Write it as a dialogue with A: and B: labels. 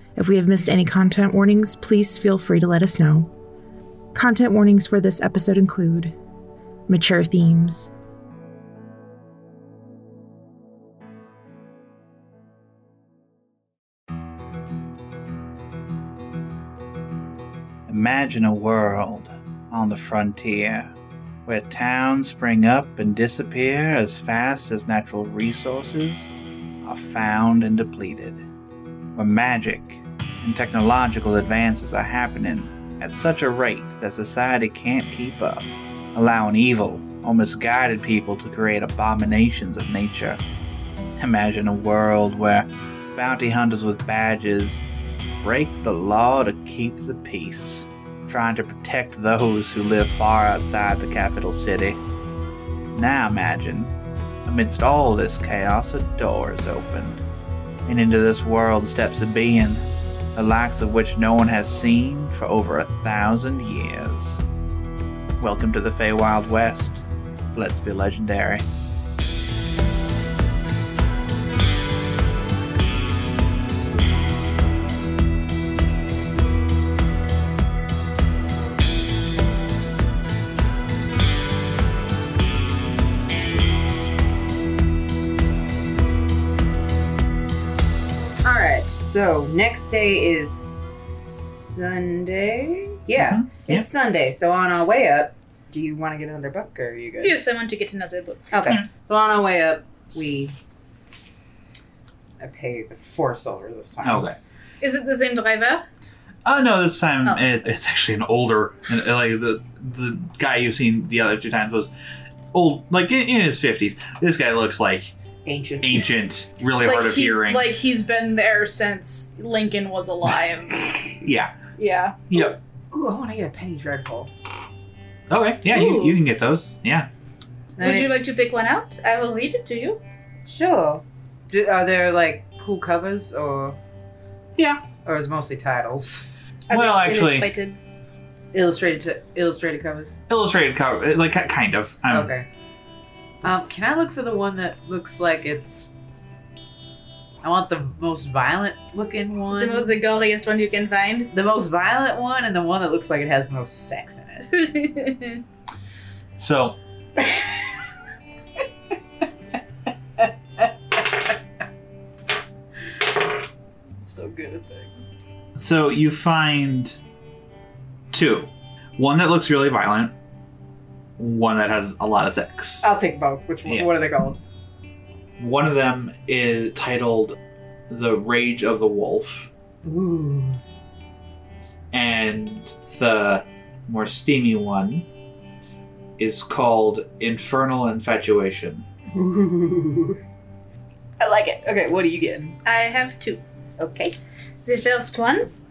A: If we have missed any content warnings, please feel free to let us know. Content warnings for this episode include mature themes,
B: Imagine a world on the frontier where towns spring up and disappear as fast as natural resources are found and depleted, where magic and technological advances are happening at such a rate that society can't keep up, allowing evil or misguided people to create abominations of nature. Imagine a world where bounty hunters with badges break the law to keep the peace, trying to protect those who live far outside the capital city. Now imagine, amidst all this chaos, a door is opened, and into this world steps a being, the likes of which no one has seen for over a thousand years. Welcome to the Feywild West. Let's be legendary.
C: All right. So next day is Sunday. Yeah,
B: Mhm, yeah.
C: it's Sunday. So on our way up, do you want to get another book or are you good?
D: Yes, I want to get another book.
C: Okay.
D: Yeah.
C: So on our way up, we I paid the four silver this time.
B: Okay.
D: Is it the same driver?
B: Oh no! This time
D: Oh.
B: it, it's actually an older, and, uh, like the the guy you've seen the other two times was old, like in, in his fifties. This guy looks like
C: Ancient.
B: ancient, really
D: like
B: hard of
D: he's
B: hearing.
D: like he's been there since Lincoln was alive.
B: yeah.
D: yeah.
B: Yep.
C: Ooh, I want to get a penny dreadful.
B: Okay. Yeah, you,
D: Ooh.
B: you can get those. Yeah.
D: Would you like to pick one out? I will read it to you.
C: Sure. Do, are there like cool covers or
B: Yeah.
C: or is it mostly titles?
D: As
B: Well,
D: an
B: actually-
D: illustrated-
C: Illustrated to illustrated covers.
B: Illustrated cover, like ki- kind of. Um,
C: okay. Um, can I look for the one that looks like it's? I want the most violent looking one.
D: the most glorious one you can find.
C: the most violent one and the one that looks like it has the most sex in it.
B: So.
C: so good at things.
B: So you find two, one that looks really violent, one that has a lot of sex.
C: I'll take both. Which one?
B: Yeah.
C: What are they called?
B: One of them is titled The Rage of the Wolf,
C: Ooh.
B: and the more steamy one is called Infernal Infatuation.
C: Ooh. I like it. Okay, what are you getting?
D: I have two.
C: Okay.
D: The first one,